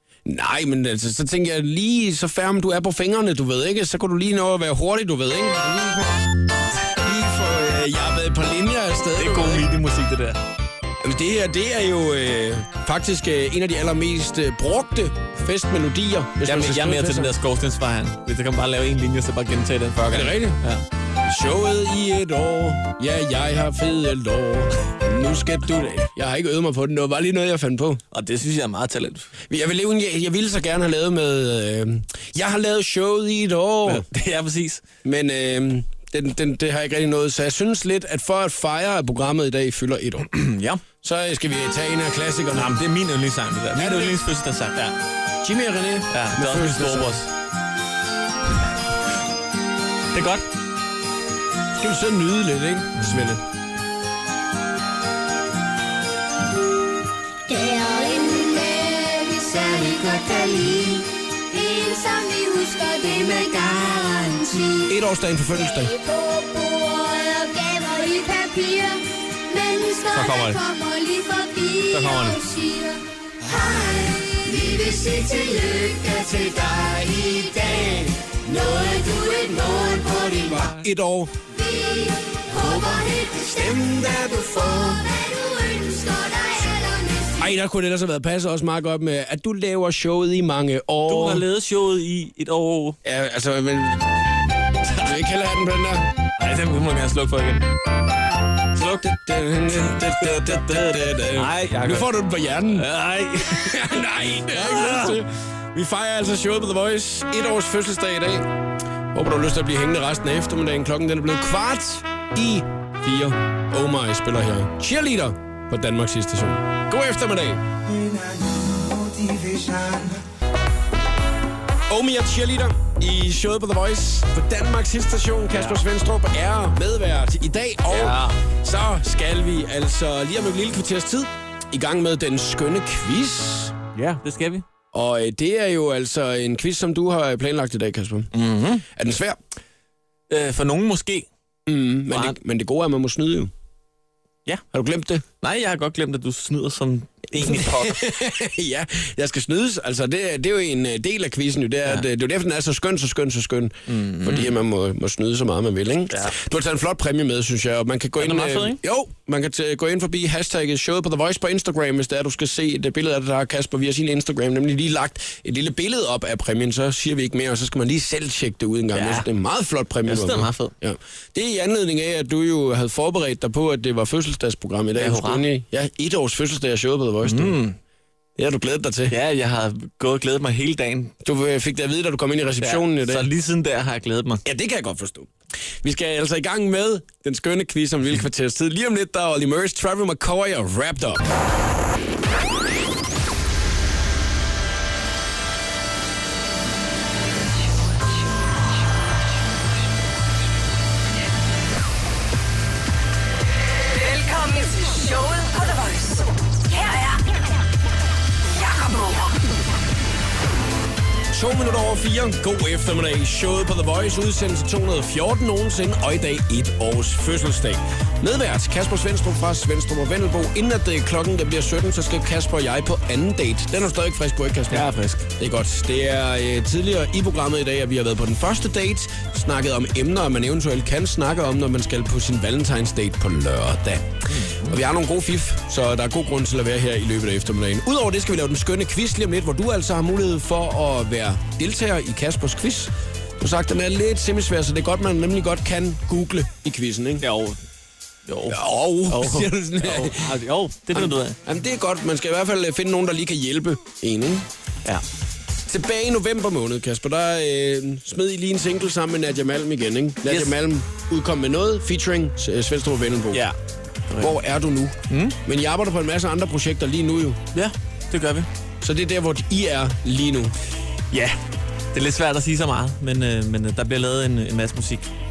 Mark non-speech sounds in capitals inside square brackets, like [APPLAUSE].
Nej, men altså, så tænkte jeg lige, så færre du er på fingrene, du ved ikke, så kunne du lige nå at være hurtig, du ved ikke. Lige for, øh, jeg har været et par linjer afsted. Mm. Det du er god ved, ikke? minimusik, det der. Jamen, det her, det er jo øh, faktisk øh, en af de allermest øh, brugte festmelodier. Hvis Jeg, man skal jeg er skrive mere til fester. den der skorstensfejren. Det kan man bare lave en linje, så bare gentage den 40 Er gange. det rigtigt? Ja. Showet i et år. Ja, jeg har fede lår. Nu skal du det. Jeg har ikke øvet mig på den. Det var bare lige noget, jeg fandt på. Og det synes jeg er meget talent. Jeg ville, jeg, jeg ville så gerne have lavet med... Øh, jeg har lavet showet i et år. [LAUGHS] Det er præcis. [CLEARS THROAT] Men øh, den, den, det har ikke rigtig noget. Så jeg synes lidt, at for at fejre, at programmet i dag fylder et år, Ja. så skal vi tage en af klassikerne. Jamen, det er min yndlingssang, det der. Er Min det? yndlingsfødselsdagssang. Ja. Jimmy og René. Ja, det med er også min fødselsdag. storebrors. Det er godt. Skal vi så nyde lidt, ikke, Svende? Der er en dag, vi særlig godt kan lide. En, som vi husker det med garanti. Et årsdagen for fødselsdag. Dage på bordet og gaver i papir. Mennesker, Så kommer der det. kommer lige forbi Så kommer det. og siger, Hej, vi vil sige tillykke til dig i dag. Nåede du et mål på din vej? Et år. Vi håber helt bestemt, at du får, hvad du ønsker dig allermest. Ej, der kunne det ellers have været passet også meget godt med, at du laver showet i mange år. Du har lavet showet i et år. Ja, altså, men... Du vil ikke heller have den på den der? Nej, den må jeg gerne slukke for igen. Sluk det. Nej, Jacob. Nu får du den på hjernen. Nej. [LAUGHS] Nej, det har jeg ikke lyst til. Vi fejrer altså showet på The Voice. Et års fødselsdag i dag. Håber, du har lyst til at blive hængende resten af eftermiddagen. Klokken den er blevet kvart i fire. Oh my, spiller her. Cheerleader på Danmarks sidste station. God eftermiddag. Omi er cheerleader i showet på The Voice på Danmarks sidste station. Kasper Svendstrup er medvært i dag, og Ja. så skal vi altså lige om et lille kvarters tid i gang med den skønne quiz. [LAUGHS] Ja, det skal vi. Og øh, det er jo altså en quiz, som du har planlagt i dag, Kasper. Mm-hmm. Er den svær? Øh, for nogen måske. Mm, men, Nej. det, men det gode er, at man må snyde jo. Ja. Har du glemt det? Nej, jeg har godt glemt, at du snyder som egentlig pokker. [LAUGHS] ja, jeg skal snydes. Altså, det, det er jo en øh, del af quizzen jo. Det er, ja. at, øh, det er jo derfor, den er så skøn, så skøn, så skøn. Mm-hmm. Fordi at man må, må snyde så meget, man vil, ikke? Ja. Du har taget en flot præmie med, synes jeg. Og man kan gå ind, den meget fed, øh, ikke? Jo, man kan t- gå ind forbi hashtagget showet på The Voice på Instagram, hvis det er, du skal se det billede af det, der har Kasper via sin Instagram. Nemlig lige lagt et lille billede op af præmien, så siger vi ikke mere, og så skal man lige selv tjekke det ud en gang. Ja. Jeg synes, Det er en meget flot præmie. Jeg synes, du har det er med. meget Ja. Det er i anledning af, at du jo havde forberedt dig på, at det var fødselsdagsprogram i dag. Ja, Du skulle hurra. ind i- Ja, et års fødselsdag af showet på The Voice. Mm. Det har du glædet dig til. [LAUGHS] ja, jeg har gået og glædet mig hele dagen. Du øh, fik det at vide, da du kom ind i receptionen ja, i dag. Så lige siden der har jeg glædet mig. Ja, det kan jeg godt forstå. Vi skal altså i gang med den skønne quiz om vildt kvarters tid. Lige om lidt, der er Olly Murs, Travis McCoy og Wrapped Up. Velkommen til showet på The Voice. Her er Jakob Morup. To minutter over fire. God eftermiddag. Showet på The Voice udsendelse 214 nogensinde, og i dag et års fødselsdag. Medvært Kasper Svendstrup fra Svendstrup og Vendelbo. Inden at øh, klokken der bliver 17, så skal Kasper og jeg på anden date. Den er du stadig frisk på, ikke Kasper? Jeg er frisk. Det er godt. Det er øh, tidligere i programmet i dag, at vi har været på den første date, snakket om emner, man eventuelt kan snakke om, når man skal på sin valentines date på lørdag. Mm. Og vi har nogle gode fif, så der er god grund til at være her i løbet af eftermiddagen. Udover det skal vi lave den skønne quiz lige om lidt, hvor du altså har mulighed for at være deltager i Kaspers quiz. Du har sagt, den er lidt semisvær, så det er godt, man nemlig godt kan google i quizzen, ikke? Jo. Jo. [LAUGHS] Jo, Jo. [LAUGHS] siger du sådan Jo, her. Ej, altså, jo. det finder du ud af. Jamen, det er godt. Man skal i hvert fald øh, finde nogen, der lige kan hjælpe en, ikke? Ja. Tilbage i november måned, Kasper, der øh, smed I lige en single sammen med Nadia Malm igen, ikke? Nadia yes. Yes. Malm udkom med noget, featuring øh, Svendstrup og Vendelbo. Ja. Hvor er du nu? Hmm? Mm? Men jeg arbejder på en masse andre projekter lige nu jo. Ja, det gør vi. Så det er der, hvor I er lige nu. Ja. Det er lidt svært at sige så meget, men, øh, men øh, der bliver lavet en, en masse musik.